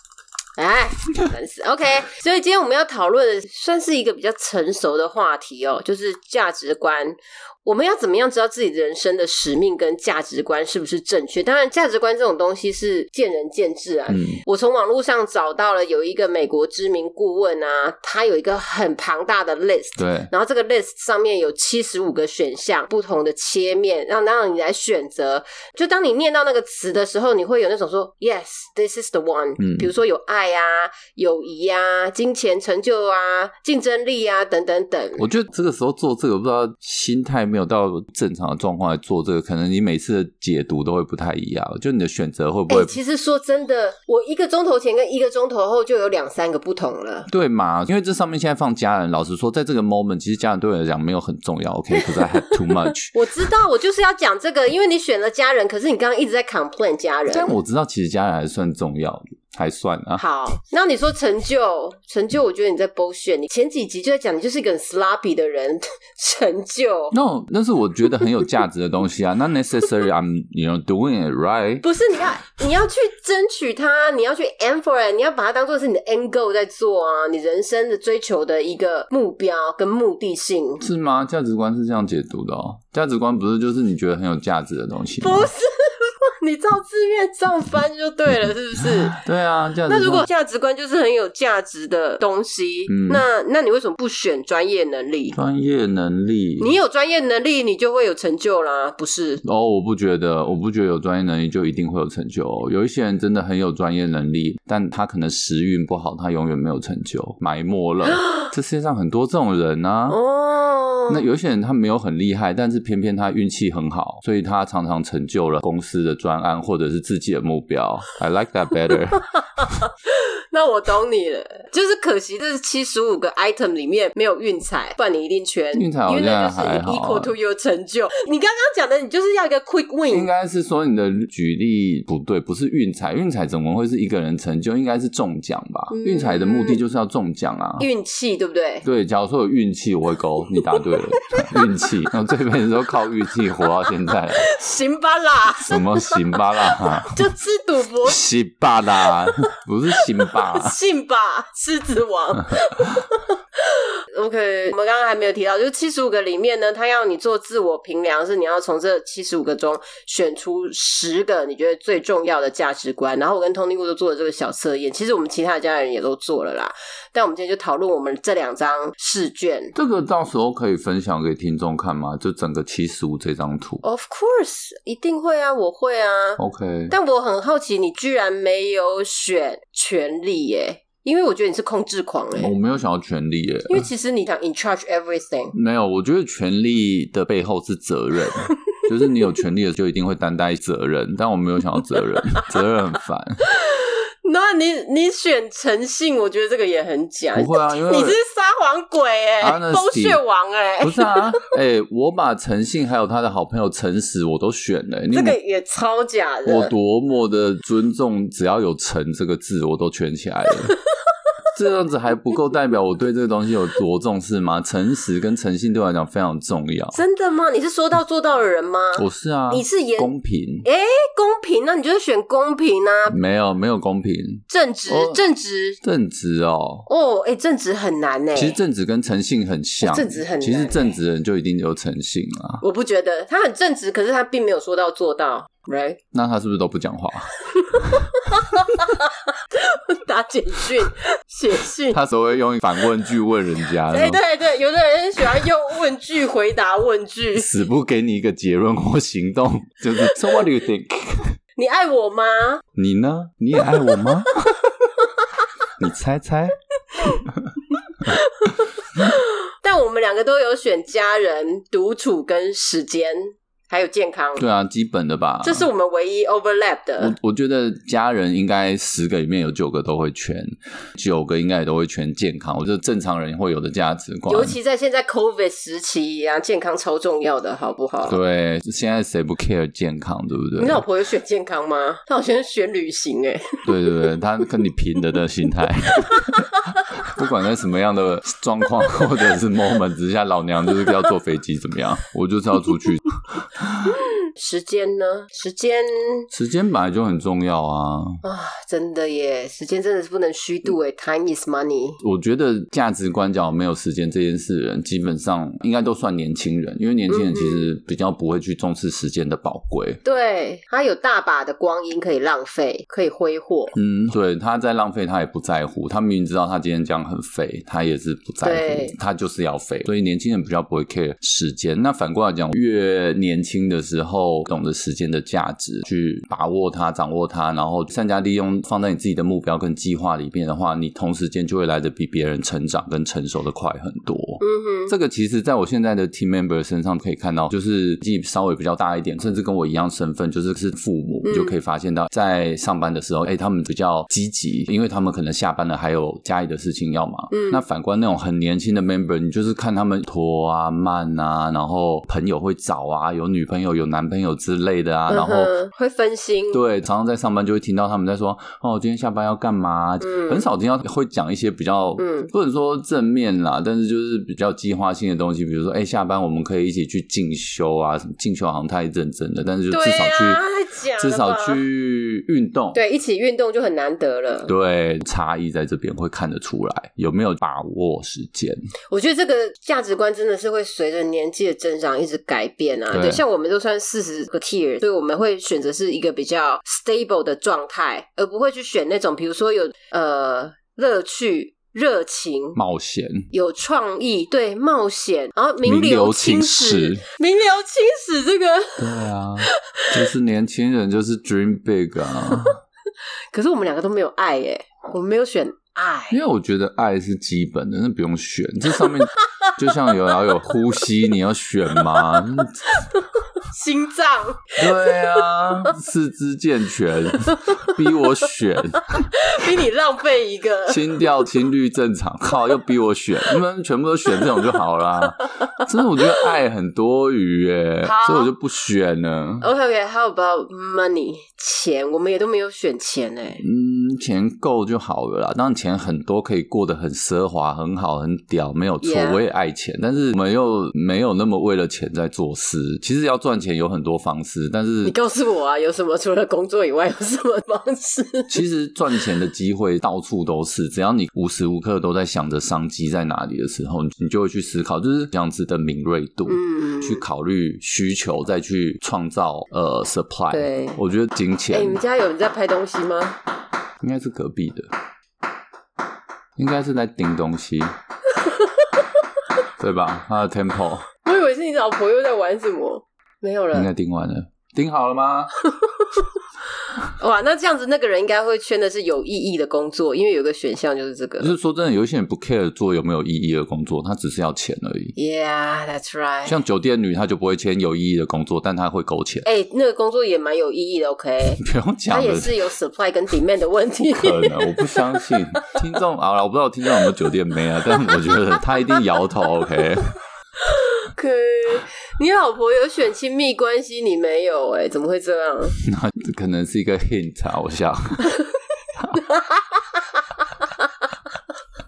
哎，烦死。OK，所 以今天我们要讨论的算是一个比较成熟的话题哦，就是价值观。我们要怎么样知道自己的人生的使命跟价值观是不是正确？当然，价值观这种东西是见仁见智啊，嗯，我从网络上找到了有一个美国知名顾问啊，他有一个很庞大的 list。对，然后这个 list 上面有七十五个选项，不同的切面，让让你来选择。就当你念到那个词的时候，你会有那种说 “Yes, this is the one”，、嗯比如说有爱啊、友谊啊、金钱成就啊、竞争力啊等等等。我觉得这个时候做这个，不知道心态没有到正常的状况来做这个，可能你每次的解读都会不太一样，就你的选择会不哎、会其实说真的，我一个钟头前跟一个钟头后就有两三个不同了。。对嘛？因为这上面现在放家人，老实说，在这个 moment，其实家人对我来讲没有很重要，OK？可是 I have too much 我知道，我就是要讲这个，因为你选了家人，可是你刚刚一直在 complain 家人。但我知道，其实家人还算重要的，还算啊。好，那你说成就，成就，我觉得你在 bullshit。你前几集就在讲，你就是一个很 sloppy 的人， 成就 No，那是我觉得很有价值的东西啊。Not necessary, I'm you know doing it right。不是你要你要去争取它，你要去 aim for it，你要把它当做是你的 end goal 在做啊，你人生的追求的一个目标跟目的性。是吗？价值观是这样解读的哦。价值观不是就是你觉得很有价值的东西吗不？是， 你照字面上翻就对了，是不 是？对啊，价值观。那如果价值观就是很有价值的东西，嗯那那你为什么不选专业能力？专业能力，你有专业能力，你就会有成就啦，不是？哦，我不觉得，我不觉得有专业能力就一定会有成就、哦。有一些人真的很有专业能力，但他可能时运不好，他永远没有成就，埋没 了。这世界上很多这种人啊。哦，那有一些人他没有很厉害，但是偏偏他运气很好，所以他常常成就了公司的专案或者是自己的目标。I like that better 。那我懂你了，就是可惜这是七十五个 item 里面没有运彩，不然你一定圈。运彩好像因为那就是还好啊 equal to your 成就。你刚刚讲的，你就是要一个 quick 应 win。该是说你的举例不对，不是运彩，运彩怎么会是一个人成就？应该是中奖吧？嗯运彩的目的就是要中奖啊。运气对不对？对，假如说有运气，我会勾，你答对了，运气。然后这辈子都靠运气活到现在，行吧啦，什么辛巴啦， 就吃赌博辛巴啦，不是辛巴， 信吧，狮子王。OK，我们刚刚还没有提到，就是七十五个里面呢，他要你做自我评量，是你要从这七十五个中选出十个你觉得最重要的价值观。然后我跟 Tony 姑都做了这个小测验，其实我们其他的家人也都做了啦。但我们今天就讨论我们这两张试卷。这个到时候可以分享给听众看吗？就整个七十五这张图 Of course，一定会啊，我会啊。 ，OK，但我很好奇，你居然没有选权利耶，因为我觉得你是控制狂哎、我没有想要权利耶，因为其实你讲 in charge everything，没有，我觉得权利的背后是责任，就是你有权利的就一定会担待责任，但我没有想要责任，责任很烦，那你你选诚信，我觉得这个也很假。不会啊，因为你是撒谎鬼哎、欸， Honesty 狗血王 哎、不是 啊，哎、我把诚信还有他的好朋友诚实我都选了、欸你这有个也超假的。我多么的尊重，只要有“诚”这个字，我都圈起来 了。这样子还不够代表我对这个东西有多重视吗？诚实跟诚信对我来讲非常重要。真的吗？你是说到做到的人吗？我是啊，你是严公平？公平，啊那你就是选公平啊，没有没有公平，正直哦，正直。正直哦。哦，哎、正直很难呢、其实正直跟诚信很像，哦正直很难其实正直的人就一定有诚信啊。我不觉得他很正直，可是他并没有说到做到。Right， 那他是不是都不讲话？打 简讯、写信。他只会用反问句问人家，哎、对对，有的人喜欢用问句回答问句。死不给你一个结论或行动， 就是 So what do you think？你爱我吗？ 你呢？你也爱我吗？ 你猜猜？但我们两个都有选家人、独处跟时间。还有健康，对啊，基本的吧。这是我们唯一 overlap 的我。我觉得家人应该十个里面有九个都会圈，九个应该也都会圈健康，我觉得正常人会有的价值观。尤其在现在 COVID 时期一样，健康超重要的，好不好？对，现在谁不 care 健康，对不对？你老婆有选健康吗？她好像选旅行哎、 对对对，他跟你拼的的心态， 不管在什么样的状况或者是 moment 之下，老娘就是要坐飞机怎么样，我就是要出去。 时间呢？时间时间本来就很重要啊，啊，真的耶，时间真的是不能虚度嗯哎、t i m e is money。我觉得价值观讲没有时间这件事的人，基本上应该都算年轻人，因为年轻人其实比较不会去重视时间的宝贵。对，他有大把的光阴可以浪费，可以挥霍。嗯，对，他在浪费，他也不在乎。他明明知道他今天这样很废，他也是不在对乎，他就是要废。所以年轻人比较不会 care 时间。那反过来讲，越年轻的时候，懂得时间的价值，去把握它、掌握它，然后善加利用，放在你自己的目标跟计划里面的话，你同时间就会来得比别人成长跟成熟的快很多。嗯哼，这个其实在我现在的 team member 身上可以看到，就是年纪稍微比较大一点，甚至跟我一样身份，就是是父母，嗯你就可以发现到，在上班的时候，哎，他们比较积极，因为他们可能下班了还有家里的事情要忙。嗯那反观那种很年轻的 member，你就是看他们拖啊、慢啊，然后朋友会找啊，有女朋友、有男朋友之类的啊，然后嗯哼会分心。对，常常在上班就会听到他们在说：“哦，今天下班要干嘛？”嗯很少听到会讲一些比较，嗯不能说正面啦，但是就是比较计划性的东西，比如说，哎、下班我们可以一起去进修啊，什么进修好像太认真了，但是就对至少去，啊，太假了至少吧去运动。对一起运动就很难得了。对，差异在这边会看得出来，有没有把握时间？我觉得这个价值观真的是会随着年纪的增长一直改变啊。对对，像我们都算四十个 tier，所以我们会选择是一个比较 stable 的状态，而不会去选那种比如说有呃乐趣、热情。冒险，有创意，对冒险，然后名名流流青青史史，名流青史这个，对啊，就是年轻人就是 dream big 啊。可是我们两个都没有爱耶，我们没有选爱，因为我觉得爱是基本的，那不用选。这上面就像有要有呼吸，你要选吗？心脏，对啊，四肢健全，逼我选，比你浪费一个，心跳心率正常，靠，又逼我选，你们全部都选这种就好啦。真的，我觉得爱很多余耶好，所以我就不选了。 OK OK，How、about money？钱，我们也都没有选钱哎、嗯，钱够就好了啦。当然，钱很多可以过得很奢华、很好、很屌，没有错。 Yeah 我也爱钱，但是我们又没有那么为了钱在做事。其实要赚钱有很多方式，但你是告诉我啊，有什么除了工作以外有什么方 式？其实赚钱的机会到处都是。只要你无时无刻都在想着商机在哪里的时候，你你就会去思考，就是这样子的敏锐度。嗯，去考虑需求，再去创造呃 supply。对我觉得金哎、钱你们家有人在拍东西吗？应该是隔壁的，应该是在盯东 西，对吧？他的 tempo 我以为是你老婆又在玩什么，没有应了该。盯完了，盯好了吗？哇，那这样子那个人应该会圈的是有意义的工作，因为有个选项就是这个就。是说真的，有一些人不 care 做有没有意义的工作，他只是要钱而已。 Yeah，that's right。像酒店女，她就不会签有意义的工作，但她会勾钱，哎、那个工作也蛮有意义的，OK。不用它 讲也了。是有 supply 跟 demand 的问题。可能我不相信听众好了，我不知道听众有没有酒店妹啊，但我觉得她一定摇头。OK， OK，你老婆有选亲密关系，你没有哎、怎么会这样？那可能是一个 hint 啊，我想。